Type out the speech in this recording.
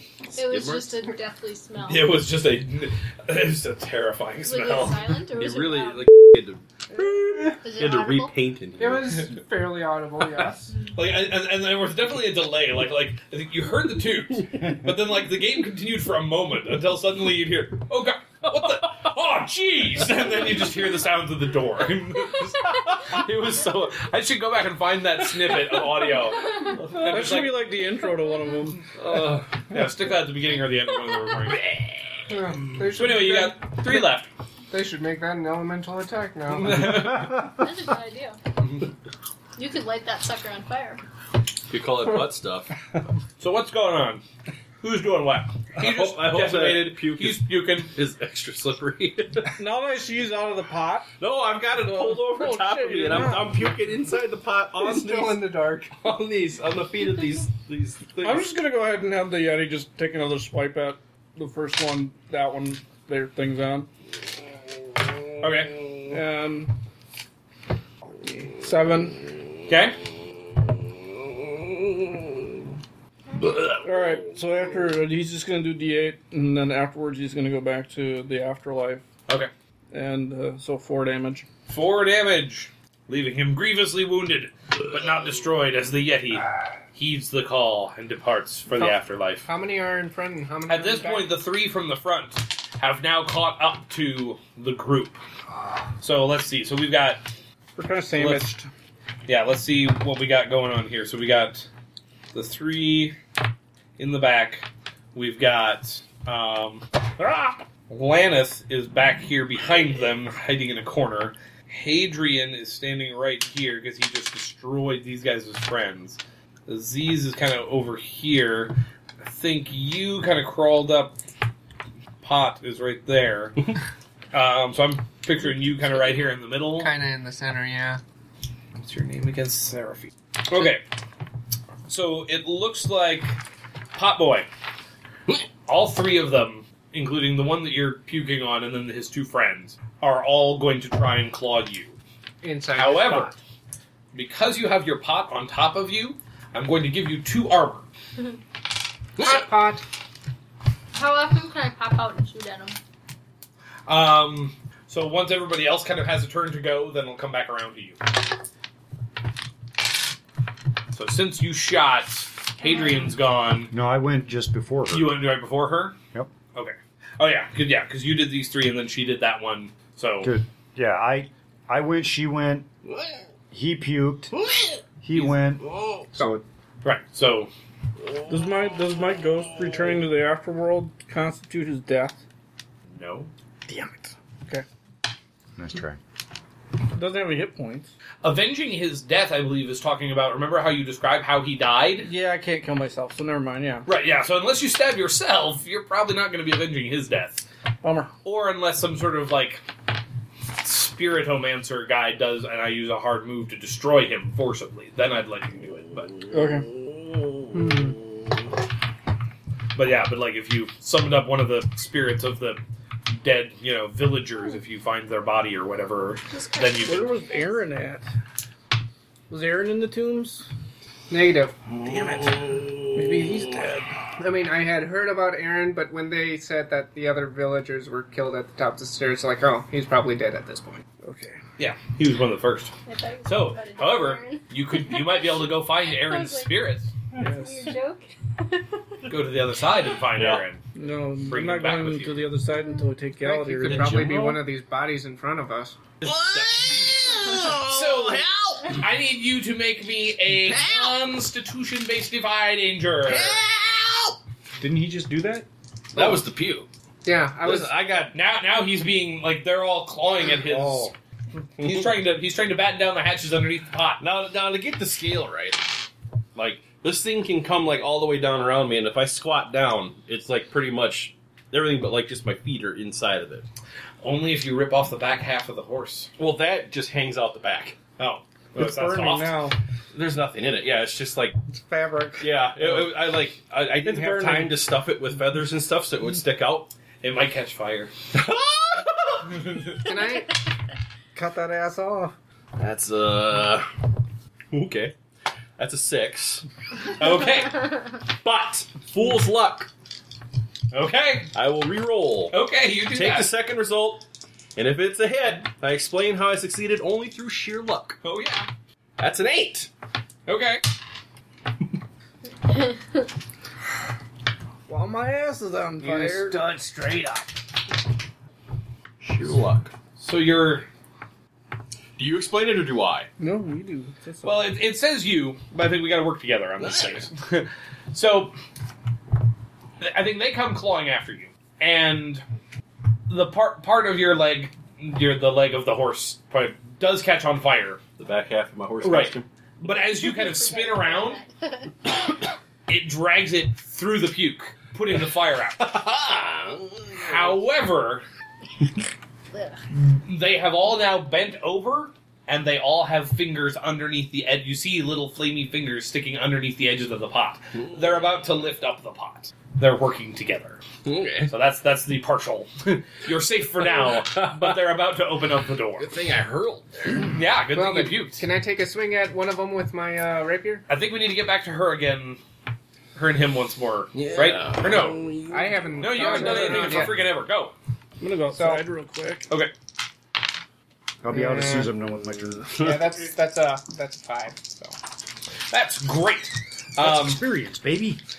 It was just a deathly smell. It was just a it was a terrifying Was it smell. silent or He was it really loud? like had to, Was he had it to audible? repaint in It here. was fairly audible, yes. Like and, and- and there was definitely a delay. Like like I think you heard the tubes, but then like the game continued for a moment until suddenly you'd hear oh god. What the? Oh, jeez! And then you just hear the sounds of the door. it was so. I should go back and find that snippet of audio. And That just, like, should be like the intro to one of them. uh, yeah, stick that at the beginning or the end of one of the recordings. Um, Hmm. they So should anyway, you make got three left. that- They should make that an elemental attack now. That's That's a good idea. You could light that sucker on fire. You call it butt stuff. So what's going on? Who's doing what? He I just hope- I hope that decimated. puke He's is- puking. Is extra slippery. Now that she's out of the pot, no, I've got it pulled over Oh, top shit, of me, and I'm, yeah. I'm puking inside the pot on It's still in these, the dark. on these, on the feet of these these things. I'm just gonna go ahead and have the Yeti just take another swipe at the first one, that one, their things on. Okay. And seven. Okay. All right. So after he's just gonna do D8, and then afterwards he's gonna go back to the afterlife, Okay. and uh, so four damage. Four damage, leaving him grievously wounded, but not destroyed as the Yeti heeds the call and departs for the Oh. afterlife. How many are in front and how many At are this back? point, the three from the front have now caught up to the group. So let's see. So we've got We're kind of Let's- sandwiched. Yeah, let's see what we got going on here. So we got the three in the back. We've got um ah! Laneth is back here behind them, hiding in a corner. Hadrian is standing right here because he just destroyed these guys' as friends. Aziz is kind of over here. I think you kind of crawled up. Pot is right there. um, so I'm picturing you kind of right here in the middle. Kinda in the center, yeah. What's your name against Seraphine? Okay. So it looks like Potboy. All three of them, including the one that you're puking on and then his two friends, are all going to try and claw you. Inside. the However, spot. because you have your pot on top of you, I'm going to give you two armor. Hot pot. How often can I pop out and shoot at him? Um, so once everybody else kind of has a turn to go, then it'll come back around to you. So since you shot, Hadrian's gone. No, I went just before her. You went right before her. Yep. Okay. Oh yeah, good. Yeah, because you did these three, and then she did that one. So Good. Yeah, I, I went. She went. He puked. He went. So right. So Does my does my ghost returning to the afterworld constitute his death? no. nice try. Doesn't have any hit points. Avenging his death, I believe, is talking about. Remember how you described how he died? Yeah, I can't kill myself, so never mind. Yeah, Right. Yeah. So unless you stab yourself, you're probably not going to be avenging his death, bummer. or unless some sort of like spiritomancer guy does, and I use a hard move to destroy him forcibly. Then I'd let you do it. But Okay. But yeah, but like if you summoned up one of the spirits of the dead, you know, villagers, if you find their body or whatever, then you Where can. was Aaron at? Was Aaron in the tombs? Negative. Damn it. Maybe he's dead. I mean, I had heard about Aaron, but when they said that the other villagers were killed at the top of the stairs, like, oh, he's probably dead at this point. Okay. Yeah, he was one of the first. So, however, you could you might be able to go find Aaron's spirit. Your joke? Go to the other side and find Yeah. Aaron. No, Bring I'm him not back going with to the other side until we take It Gallagher. could probably be one of these bodies in front of us. So help! I need you to make me a constitution-based divide injure. Didn't he just do that? That was the pew. Yeah, I was. Listen, I got now. Now he's being like they're all clawing at his. Oh. He's trying to he's trying to batten down the hatches underneath the pot. Now, now to get the scale right, like this thing can come like all the way down around me, and if I squat down, it's like pretty much everything but like just my feet are inside of it. Only if you rip off the back half of the horse. Well, that just hangs out the back. Oh, Well, it's not burning soft. now. There's nothing in it. Yeah, it's just like It's fabric. yeah. it- it- I like I, I didn't It's have burning. time to stuff it with feathers and stuff, so it would stick out. It might catch fire. Can I cut that ass off? That's uh okay. That's a six. Okay, But fool's luck. okay, I will re-roll. okay. You do Take that. the second result, and if it's a hit, I explain how I succeeded only through sheer luck. oh yeah. That's an eight. Okay. While my ass is on fire. stood straight up. Sheer luck. So you're Do you explain it or do I? No, we do. That's all. well. It, it says you, but I think we got to work together on this thing. so th- I think they come clawing after you, and the part part of your leg, your the leg of the horse, probably does catch on fire. The back half of my horse Right. costume. But as you kind of spin around, it drags it through the puke, putting the fire out. However, they have all now bent over, and they all have fingers underneath the edge. You see little flamey fingers sticking underneath the edges of the pot. They're about to lift up the pot. They're working together. Okay. So that's that's the partial. You're safe for now, but they're about to open up the door. Good thing I hurled. Yeah, good Well, thing then, you puked. Can I take a swing at one of them with my uh, rapier? I think we need to get back to her again. Her and him once more. Yeah. Right? Or no. I haven't. No, you thought haven't done about it anything yet. for freaking ever. Go. I'm gonna go outside real quick. Okay. I'll be out as Eh. soon as I'm done with my turn. Yeah, that's that's a that's a five. So That's great. That's Um, experience, baby.